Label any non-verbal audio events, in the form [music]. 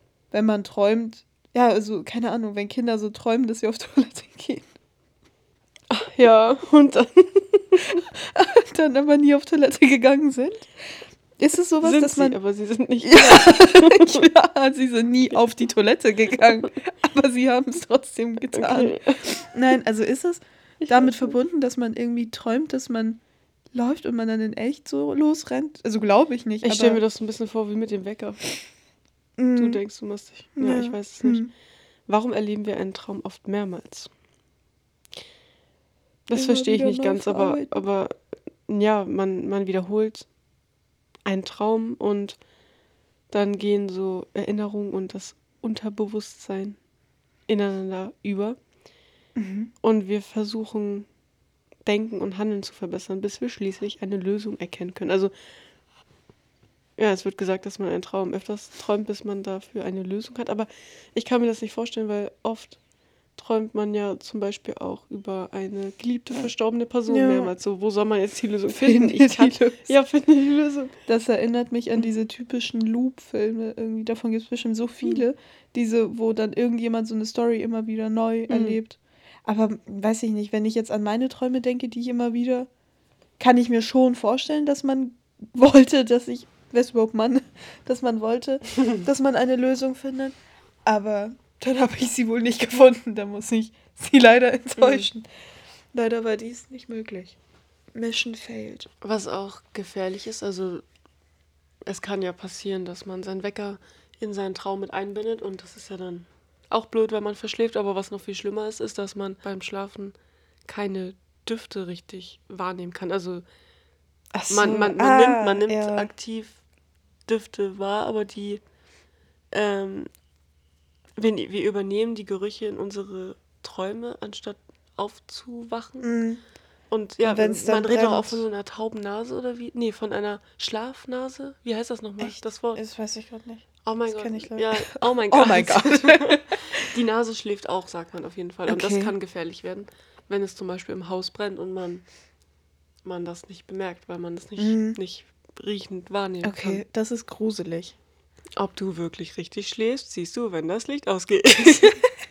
wenn man träumt? Ja, also keine Ahnung, wenn Kinder so träumen, dass sie auf [laughs] Toilette gehen, Ja, und dann, [laughs] dann aber nie auf Toilette gegangen sind. Ist es sowas, sind dass sie, man. aber sie sind nicht. [laughs] ja, sie sind nie auf die Toilette gegangen, aber sie haben es trotzdem getan. Okay. Nein, also ist es damit verbunden, dass man irgendwie träumt, dass man läuft und man dann in echt so losrennt? Also glaube ich nicht. Ich stelle mir das so ein bisschen vor wie mit dem Wecker. Du Mm, denkst, du machst dich. Ja, Ja. ich weiß es nicht. hm. Warum erleben wir einen Traum oft mehrmals? Das verstehe ich nicht ganz, aber, aber ja, man, man wiederholt einen Traum und dann gehen so Erinnerungen und das Unterbewusstsein ineinander über. Mhm. Und wir versuchen, Denken und Handeln zu verbessern, bis wir schließlich eine Lösung erkennen können. Also, ja, es wird gesagt, dass man einen Traum öfters träumt, bis man dafür eine Lösung hat. Aber ich kann mir das nicht vorstellen, weil oft träumt man ja zum Beispiel auch über eine geliebte, verstorbene Person Ja. mehrmals. So, wo soll man jetzt die Lösung finden? Finde Ich kann, die Lösung. ja, finde die Lösung. Das erinnert mich an diese typischen Loop-Filme. Irgendwie davon gibt es bestimmt so viele, diese, wo dann irgendjemand so eine Story immer wieder neu erlebt. Aber weiß ich nicht, wenn ich jetzt an meine Träume denke, die ich immer wieder, kann ich mir schon vorstellen, dass man [laughs] wollte, dass ich, wer ist überhaupt Mann, [laughs] dass man wollte, [laughs] dass man eine Lösung findet. Aber dann habe ich sie wohl nicht gefunden. Da muss ich sie leider enttäuschen. Leider war dies nicht möglich. Mission failed. Was auch gefährlich ist, also es kann ja passieren, dass man seinen Wecker in seinen Traum mit einbindet und das ist ja dann auch blöd, wenn man verschläft, aber was noch viel schlimmer ist, ist, dass man beim Schlafen keine Düfte richtig wahrnehmen kann. Also Ach man, man, man ah, nimmt, man nimmt ja. aktiv Düfte wahr, aber die ähm, wir, wir übernehmen die Gerüche in unsere Träume, anstatt aufzuwachen. Mm. Und ja, Und man redet doch auch brennt. von so einer tauben Nase oder wie? Nee, von einer Schlafnase. Wie heißt das nochmal? Echt? Das Wort. Das weiß ich gerade nicht. Oh mein das Gott. ich ja, oh mein [laughs] Oh Gott. mein Gott. [laughs] Die Nase schläft auch, sagt man auf jeden Fall. Und Okay. das kann gefährlich werden, wenn es zum Beispiel im Haus brennt und man, man das nicht bemerkt, weil man das nicht, Mhm. nicht riechend wahrnehmen Okay, das ist gruselig. Ob du wirklich richtig schläfst, siehst du, wenn das Licht ausgeht. [laughs]